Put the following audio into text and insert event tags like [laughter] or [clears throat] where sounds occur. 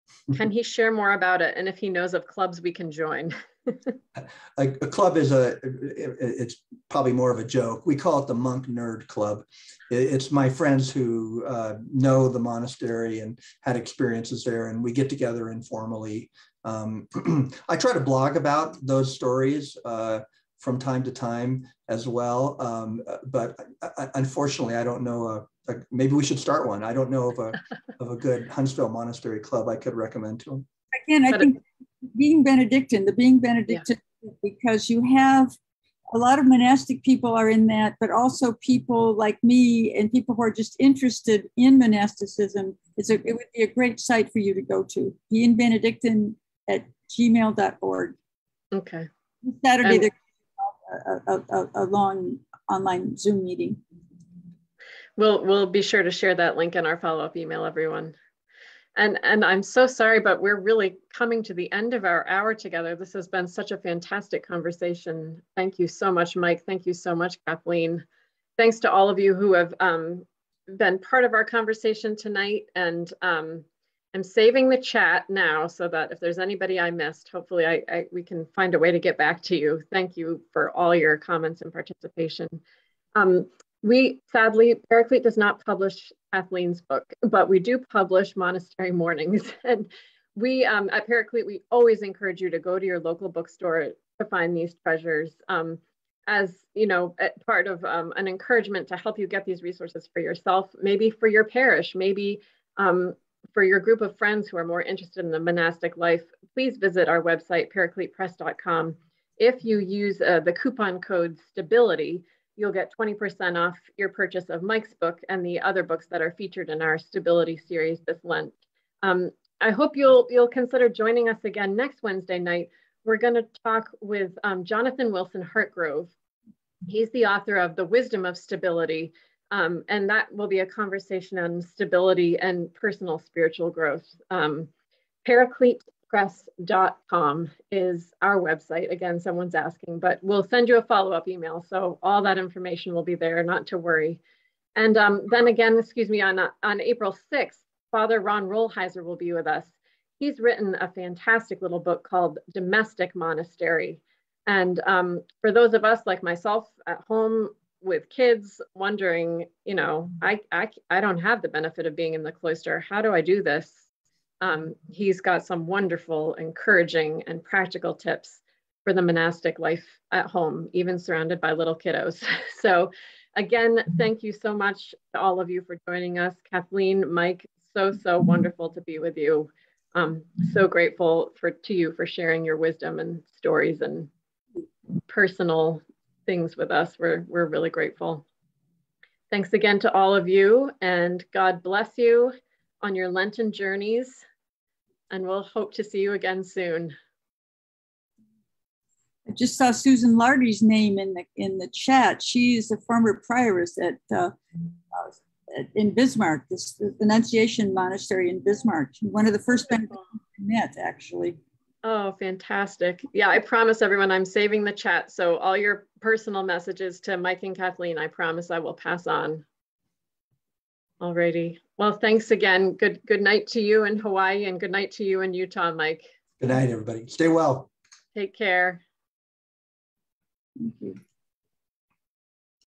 Can [laughs] he share more about it? And if he knows of clubs we can join? A, a, club is a it's probably more of a joke. We call it the monk nerd club. It's my friends who uh, know the monastery and had experiences there and we get together informally. Um, [clears throat] i try to blog about those stories uh, from time to time as well. Um, but I, unfortunately i don't know a, a, maybe we should start one. I don't know of a of a good huntsville monastery club i could recommend to them again i think being Benedictine, the being Benedictine, yeah. because you have a lot of monastic people are in that, but also people like me and people who are just interested in monasticism. It's a, it would be a great site for you to go to. Being Benedictine at gmail.org. Okay. Saturday, there's a, a, a, long online Zoom meeting. We'll, we'll be sure to share that link in our follow-up email, everyone. And, and I'm so sorry, but we're really coming to the end of our hour together. This has been such a fantastic conversation. Thank you so much, Mike. Thank you so much, Kathleen. Thanks to all of you who have um, been part of our conversation tonight. And um, I'm saving the chat now so that if there's anybody I missed, hopefully I, I, we can find a way to get back to you. Thank you for all your comments and participation. Um, we sadly, Paraclete does not publish Kathleen's book, but we do publish Monastery Mornings. [laughs] And we um, at Paraclete, we always encourage you to go to your local bookstore to find these treasures um, as, you know, part of um, an encouragement to help you get these resources for yourself, maybe for your parish, maybe um, for your group of friends who are more interested in the monastic life. Please visit our website, paracletepress.com. If you use uh, the coupon code STABILITY, you'll get 20% off your purchase of Mike's book and the other books that are featured in our stability series this Lent. Um, I hope you'll you'll consider joining us again next Wednesday night. We're going to talk with um, Jonathan Wilson Hartgrove. He's the author of The Wisdom of Stability, um, and that will be a conversation on stability and personal spiritual growth. Um, Paraclete press.com is our website. Again, someone's asking, but we'll send you a follow up email. So all that information will be there, not to worry. And um, then again, excuse me, on, on April 6th, Father Ron Rolheiser will be with us. He's written a fantastic little book called Domestic Monastery. And um, for those of us like myself at home with kids wondering, you know, I, I, I don't have the benefit of being in the cloister. How do I do this? Um, he's got some wonderful, encouraging, and practical tips for the monastic life at home, even surrounded by little kiddos. [laughs] so again, thank you so much to all of you for joining us. Kathleen, Mike, so, so wonderful to be with you. Um, so grateful for to you for sharing your wisdom and stories and personal things with us. We're, we're really grateful. Thanks again to all of you and God bless you on your Lenten journeys. And we'll hope to see you again soon. I just saw Susan Lardy's name in the in the chat. She's a former prioress at uh, in Bismarck, this the Annunciation Monastery in Bismarck. One of the first Benedictines I met, actually. Oh, fantastic. Yeah, I promise everyone I'm saving the chat. So all your personal messages to Mike and Kathleen, I promise I will pass on. Alrighty. Well, thanks again. Good good night to you in Hawaii and good night to you in Utah, Mike. Good night, everybody. Stay well. Take care. Thank you.